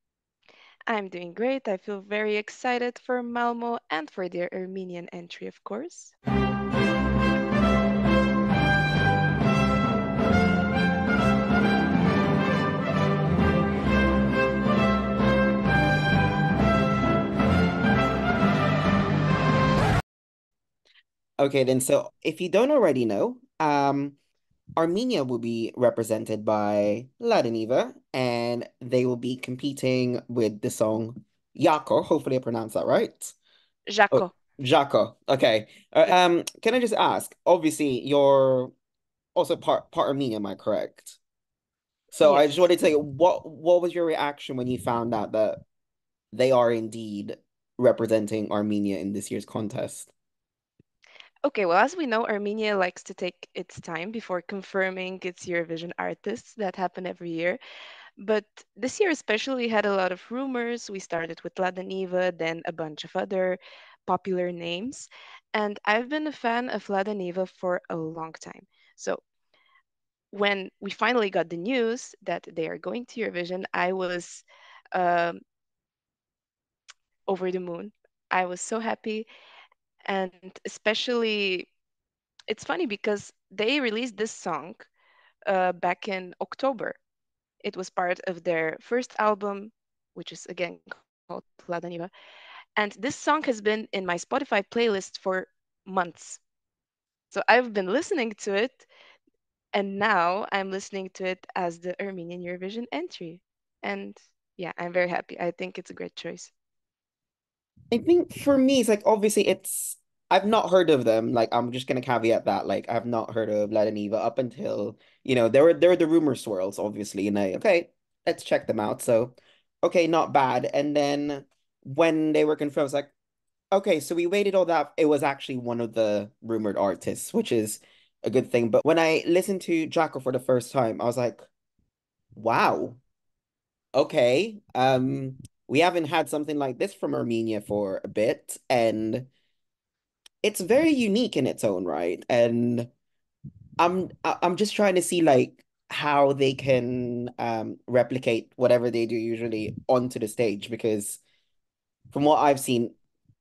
I'm doing great. I feel very excited for Malmo and for their Armenian entry, of course. Okay, then, so if you don't already know, um, Armenia will be represented by Ladaniva, and they will be competing with the song Yako. Hopefully, I pronounced that right. Jako. Oh, Jako. Okay. Uh, um, can I just ask? Obviously, you're also part part Armenian, am I correct? So I just wanted to say, what what was your reaction when you found out that they are indeed representing Armenia in this year's contest? Okay, well, as we know, Armenia likes to take its time before confirming its Eurovision artists. That happen every year. But this year especially had a lot of rumors. We started with Ladaniva, then a bunch of other popular names. And I've been a fan of Ladaniva for a long time. So when we finally got the news that they are going to Eurovision, I was um, over the moon. I was so happy. And especially, it's funny because they released this song uh, back in October. It was part of their first album, which is again called Ladaniva. And this song has been in my Spotify playlist for months. So I've been listening to it, and now I'm listening to it as the Armenian Eurovision entry. And yeah, I'm very happy. I think it's a great choice. I think for me, it's like obviously it's I've not heard of them. Like I'm just gonna caveat that. Like I've not heard of Ladaniva up until, you know, there were there were the rumor swirls, obviously, and I okay, let's check them out. So okay, not bad. And then when they were confirmed, I was like, okay, so we waited all that. It was actually one of the rumored artists, which is a good thing. But when I listened to Jako for the first time, I was like, wow, okay. Um, we haven't had something like this from Armenia for a bit, and it's very unique in its own right. And I'm I'm just trying to see like how they can um replicate whatever they do usually onto the stage because from what I've seen,